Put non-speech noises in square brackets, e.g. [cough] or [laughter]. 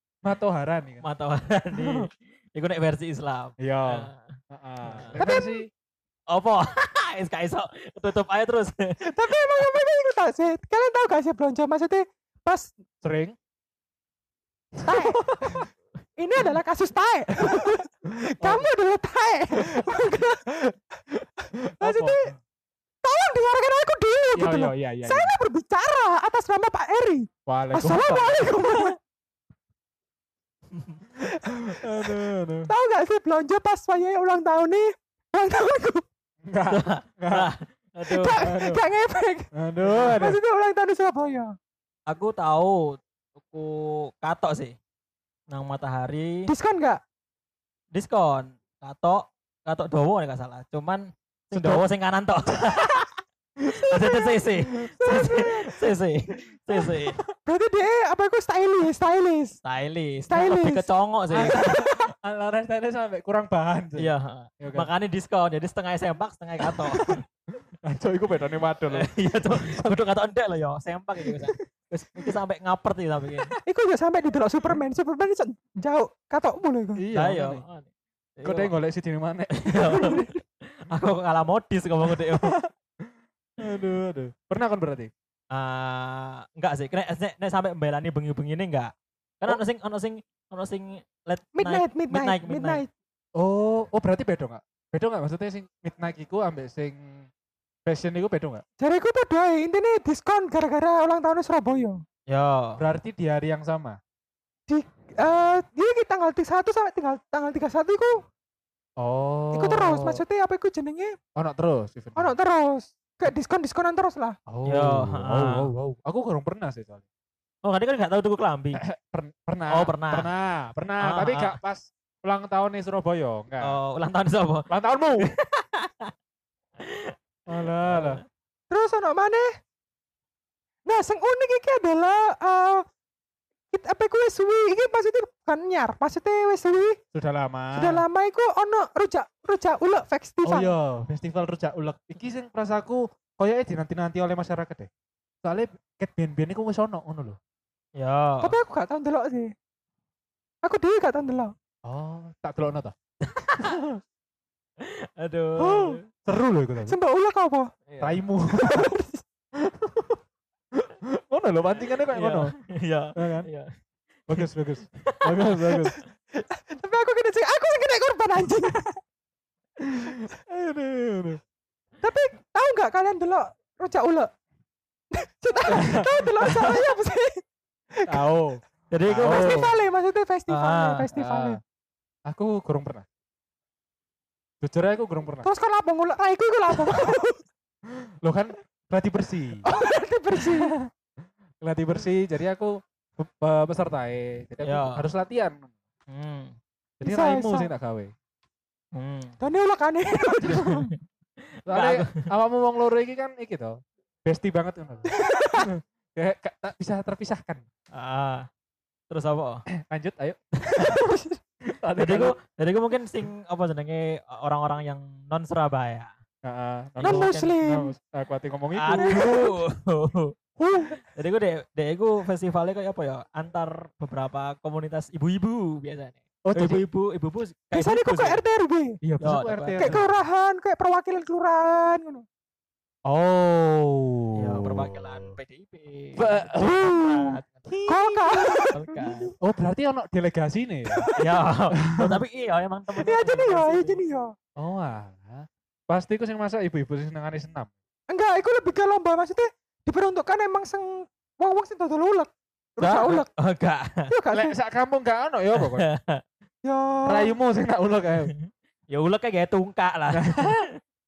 Matoharan iki. kan. Mata warani. Iku nek versi Islam. Iya. Ah. Heeh. Tapi Tapi sih Opo? [laughs] Wis gak iso. Tutup aja terus. [laughs] Tapi emang yang penting iku tak sih. Kalian tahu gak sih belanja maksudnya pas sering. tae. [laughs] Ini adalah kasus [laughs] tae. Kamu adalah tae. Maksudnya Apa? tolong dengarkan aku dulu Iya, gitu iya, loh. iya, iya. Saya nggak berbicara atas nama Pak Eri. Waalaikumsalam. Assalamualaikum. [laughs] Aduh, aduh. tahu nggak sih belanja pas saya ulang tahun nih? Ulang [laughs] tahunku. Enggak. Enggak. Nah, Aduh. Gak, aduh. gak ngefek. Aduh, Iya. aduh. Maksudnya ulang tahun di Surabaya. Aku tahu. Aku katok sih. Nang matahari. Diskon nggak? diskon katok katok dowo nek gak salah cuman sing dowo sing kanan tok Maksudnya sisi sisi sisi sisi Berarti dia apa aku stylish, stylish. stylish Stylish. Nah, lebih kecongok sih Ah, [laughs] Alara tadi sampai kurang bahan. sih. iya Iya kan? makanya diskon jadi setengah sempak setengah katok Aduh, iku bedane wadon lho. iya tuh kudu katok ndek lho yo sempak iki Gus. Gus iki sampai ngapert iki sampai iki Iku udah sampai di delok Superman. Superman itu jauh. Katokmu loh iku. Iya. Lah, yo Kok dia golek si dini mana? [laughs] aku kalah modis ngomong gede Aduh, aduh. Pernah kan berarti? Ah, enggak sih. Nek nek, nek sampai mbelani bengi-bengi ini enggak. Oh. Kan ono sing ono sing ono sing late night. Midnight, midnight, Midnight, midnight. Oh, oh berarti beda nggak? Beda nggak maksudnya sing midnight iku ambek sing fashion iku beda nggak? Jadi aku tuh doi, intinya diskon gara-gara ulang tahun Surabaya. Yo. Berarti di hari yang sama. Eh, iya iki tanggal 1 sampai tanggal tanggal 31 iku Oh. iku terus maksudnya apa iku jenenge? Ono terus. event. Ono terus. Kayak diskon-diskonan terus lah. Oh. Yo, Wow, ha. wow, wow. Aku kurang pernah sih soalnya. Oh, tadi kan enggak tahu tuku [laughs] klambi. Per- pernah. Oh, pernah. Pernah, pernah. Ah, Tapi ah. nggak pas ulang tahun nih Surabaya, enggak. Oh, ulang tahun sapa? Ulang tahunmu. alah, alah. Terus ono maneh? Nah, sing unik iki adalah eh kita apa iku wis suwi iki maksudnya bukan nyar, maksudnya wis suwi Sudah lama. sudah lama iku ono rujak rujak ulek Ah. Oh festival. iya, festival rujak ulek. Iki sing prasaku koyoke dinanti-nanti oleh masyarakat deh. Soalnya ket ben-ben iku wis ono ngono lho. Yo. Tapi aku gak tau ndelok sih. Aku dhewe gak tau ndelok. Oh, tak delokno ta. Oh. Aduh. Seru lho iku tapi. Sembah ulek apa? Iya. Raimu. [laughs] ngono lho pancingannya kayak Iya. ngono. [laughs] Iya. Ya [laughs] kan? Iya. Bagus, bagus. Bagus, bagus. Tapi aku kena sing aku sing kena korban anjing. Aduh, aduh. Tapi tahu nggak kalian delok rujak ulek? [laughs] Tahu tahu delok saya apa sih? Tahu. Jadi iku Oh. pasti Festival ya, maksudnya festival, Ah, festival. Ah, Aku kurang pernah. Jujur aja aku kurang pernah. Terus kan kalau apa ngulek raiku nah, iku lha apa? Lo kan berarti bersih. [laughs] Berarti bersih. Latih bersih, jadi aku be- be- pesertae. Jadi aku Iya. harus latihan. Hmm. Jadi Bisa, raimu bisa. sih tak gawe. Hmm. Dan ini ulek aneh. Soalnya awakmu wong loro iki kan iki to. Besti banget ngono. Kayak gak- tak bisa terpisahkan. Eh, Ah. Terus apa? Lanjut ayo. Tadi Jadi iku jadi iku mungkin sing apa jenenge orang-orang yang non Surabaya. Heeh. kan, Non muslim. Aku hati ngomong itu. Aduh. Jadi gue dek dek gue festivalnya kayak apa ya? Antar beberapa komunitas ibu-ibu biasanya. Eh, Oh, jadi Ibu-ibu, ibu-ibu. kayak gitu Biasanya ibu kok kayak RT RW, iya bisa Yo, aku dapat. RT. kayak kelurahan, kayak perwakilan kelurahan ngono. Oh. Ya, perwakilan PDIP. Ba- Demokrat, Kok Golkar. Oh, berarti ono delegasi nih. Iya. Ya, oh, tapi iya emang temen. Iya jadi ya, iya jadi ya. Oh, alah. Pasti ku sing masak ibu-ibu sing senengane senam. Enggak, iku lebih ke lomba maksudnya diperuntukkan emang sing wong-wong sing dodol ulek. Rujak ulek. Oh, enggak. Iya gak sih? Lek sak kampung gak ono ya pokoknya. Ya. Rayumu sing tak ulek ayo. Ya ulek kayak tungkak lah.